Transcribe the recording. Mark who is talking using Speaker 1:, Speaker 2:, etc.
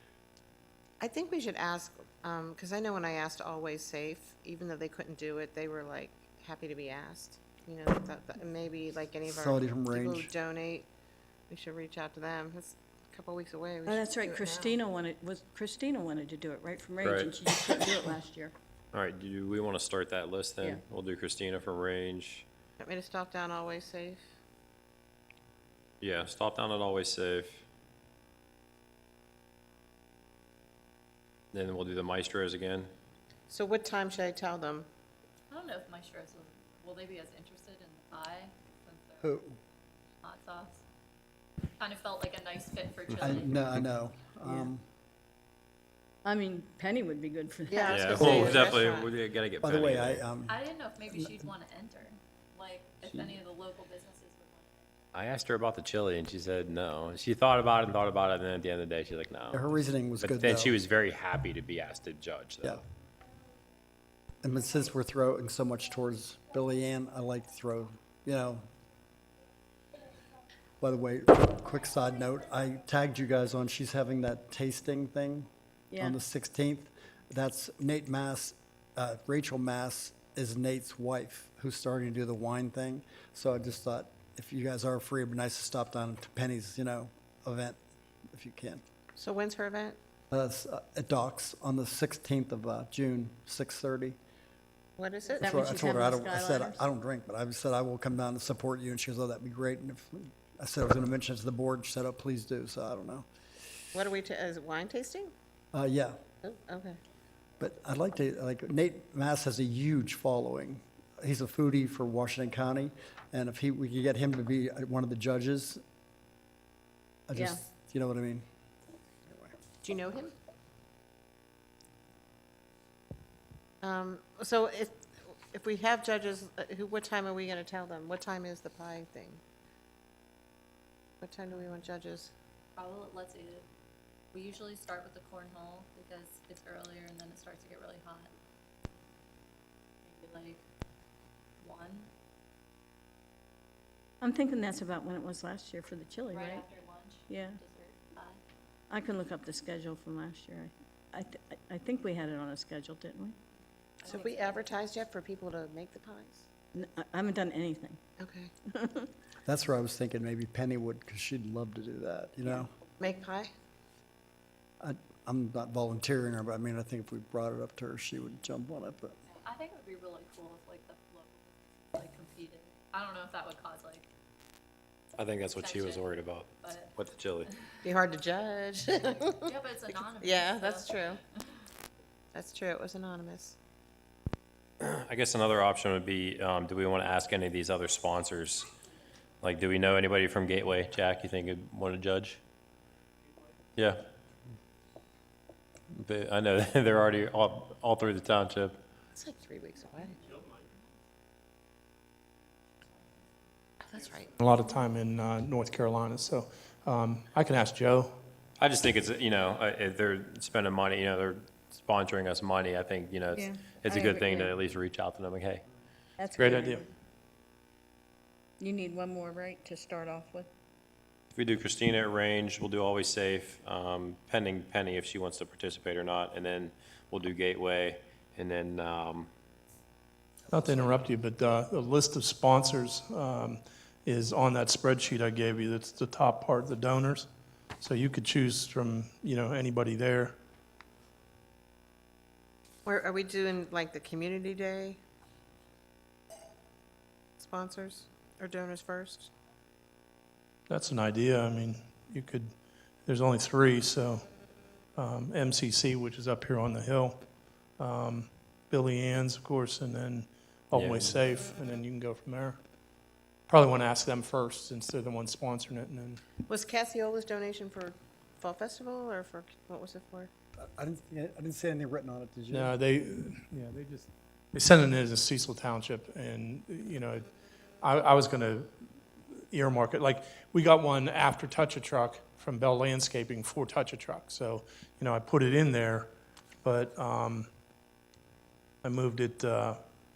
Speaker 1: I think we should ask, because I know when I asked Always Safe, even though they couldn't do it, they were like happy to be asked. You know, that, that- maybe like any of our
Speaker 2: Somebody from
Speaker 1: people who
Speaker 2: Range.
Speaker 1: donate, we should reach out to them. It's a couple weeks away. we
Speaker 3: Oh,
Speaker 1: should
Speaker 3: that's
Speaker 1: do
Speaker 3: right,
Speaker 1: it now.
Speaker 3: Christina wanted, was, Christina wanted to do it right from range,
Speaker 4: Right.
Speaker 3: and she just couldn't do it last year.
Speaker 4: All right, do we want to start that list
Speaker 3: Yeah.
Speaker 4: then? We'll do Christina from Range.
Speaker 1: Want me to stop down Always Safe?
Speaker 4: Yeah, stop down at Always Safe. Then we'll do the Maestros again.
Speaker 1: So what time should I tell them?
Speaker 5: I don't know if Maestros will, will they be as interested in the pie since they're
Speaker 2: Who,
Speaker 5: hot sauce? Kind of felt like a nice fit for
Speaker 2: I,
Speaker 5: chili.
Speaker 2: no, I know. Um,
Speaker 3: I mean, Penny would be good for that.
Speaker 1: Yeah, I was
Speaker 4: Yeah,
Speaker 1: gonna say
Speaker 4: well,
Speaker 1: the
Speaker 4: definitely,
Speaker 1: restaurant.
Speaker 4: we gotta get
Speaker 2: By the
Speaker 4: Penny
Speaker 2: way,
Speaker 4: in
Speaker 2: I,
Speaker 4: there.
Speaker 2: um,
Speaker 5: I didn't know if maybe she'd want to enter, like if any of the local businesses would want to.
Speaker 4: I asked her about the chili and she said no. She thought about it and thought about it, and then at the end of the day, she's like,
Speaker 2: her
Speaker 4: no.
Speaker 2: reasoning was
Speaker 4: But
Speaker 2: good,
Speaker 4: then
Speaker 2: though.
Speaker 4: she was very happy to be asked to judge,
Speaker 2: Yeah.
Speaker 4: though.
Speaker 2: And but since we're throwing so much towards Billy Ann, I like to throw, you know. By the way, quick side note, I tagged you guys on, she's having that tasting thing
Speaker 3: Yeah.
Speaker 2: on the 16th. That's Nate Mass, uh, Rachel Mass is Nate's wife, who's starting to do the wine thing. So I just thought, if you guys are free, it'd be nice to stop down to Penny's, you know, event, if you can.
Speaker 1: So when's her event?
Speaker 2: Uh, s- uh, At Docks on the 16th of uh, June, 6:30.
Speaker 1: What is it?
Speaker 3: That
Speaker 2: So
Speaker 3: when
Speaker 2: I
Speaker 3: she's
Speaker 2: told her I
Speaker 3: having
Speaker 2: don't.
Speaker 3: the
Speaker 2: I said,
Speaker 3: Skyliners?
Speaker 2: I don't drink, but I said I will come down and support you, and she goes, oh, that'd be great. And if, I said I was gonna mention it to the board, and she said, oh, please do, so I don't know.
Speaker 1: What are we, ta- is it wine tasting?
Speaker 2: Uh, yeah,
Speaker 1: Oh, okay.
Speaker 2: but I'd like to, like, Nate Mass has a huge following. He's a foodie for Washington County, and if he, we could get him to be uh, one of the judges, I
Speaker 3: Yeah.
Speaker 2: just, you know what I mean?
Speaker 1: Do you know him? Um, so if, if we have judges, uh, who, what time are we gonna tell them? What time is the pie thing? What time do we want judges?
Speaker 5: Probably, let's see, we usually start with the cornhole because it's earlier and then it starts to get really hot. Maybe like one,
Speaker 3: I'm thinking that's about when it was last year for the chili,
Speaker 5: right
Speaker 3: right?
Speaker 5: after lunch,
Speaker 3: Yeah,
Speaker 5: dessert pie.
Speaker 3: I can look up the schedule from last year. I, I, th- I think we had it on a schedule, didn't we?
Speaker 1: So have we advertised yet for people to make the pies?
Speaker 3: N- I I haven't done anything.
Speaker 1: Okay.
Speaker 2: That's where I was thinking, maybe Penny would, because she'd love to do that, you know?
Speaker 1: Make pie?
Speaker 2: I, I'm not volunteering her, but I mean, I think if we brought it up to her, she would jump on it, but.
Speaker 5: I think it would be really cool if like the local businesses like competed. I don't know if that would cause like,
Speaker 4: I think that's what she was
Speaker 5: Gotcha.
Speaker 4: worried about,
Speaker 5: but
Speaker 4: with the chili.
Speaker 1: Be hard to judge.
Speaker 5: yeah, but it's anonymous.
Speaker 1: Yeah,
Speaker 5: so-
Speaker 1: that's true. That's true, it was anonymous.
Speaker 4: I guess another option would be, um, do we want to ask any of these other sponsors? Like, do we know anybody from Gateway? Jack, you think would want to judge? Yeah. They, I know, they're already all, all through the township.
Speaker 1: It's like three weeks away. Oh, That's right.
Speaker 6: a lot of time in uh, North Carolina, so um, I can ask Joe.
Speaker 4: I just think it's, you know, uh, if they're spending money, you know, they're sponsoring us money, I think, you know, it's,
Speaker 3: Yeah,
Speaker 4: it's a
Speaker 3: I
Speaker 4: good
Speaker 3: agree,
Speaker 4: thing to
Speaker 3: yeah.
Speaker 4: at least reach out to them, like, hey,
Speaker 3: That's
Speaker 6: Great idea.
Speaker 3: You need one more, right, to start off with?
Speaker 4: If we do Christina at range, we'll do Always Safe, um, pending Penny if she wants to participate or not, and then we'll do Gateway, and then, um,
Speaker 6: Not to interrupt you, but uh, the list of sponsors um, is on that spreadsheet I gave you. That's the top part, the donors. So you could choose from, you know, anybody there.
Speaker 1: Or are we doing like the community day? Sponsors or donors first?
Speaker 6: That's an idea. I mean, you could, there's only three, so um, MCC, which is up here on the hill, um, Billy Ann's, of course, and then Always
Speaker 4: Yeah.
Speaker 6: Safe, and then you can go from there. Probably want to ask them first, since they're the ones sponsoring it, and then
Speaker 1: Was Cassiola's donation for Fall Festival or for, what was it for?
Speaker 2: I- I didn't, I didn't see anything written on it, did you?
Speaker 6: No, they, yeah, they just, they sent it in as Cecil Township, and, you know, I, I was gonna earmark it, like, we got one after Touch a Truck from Bell Landscaping for Touch a Truck, so, you know, I put it in there, but, um, I moved it, uh,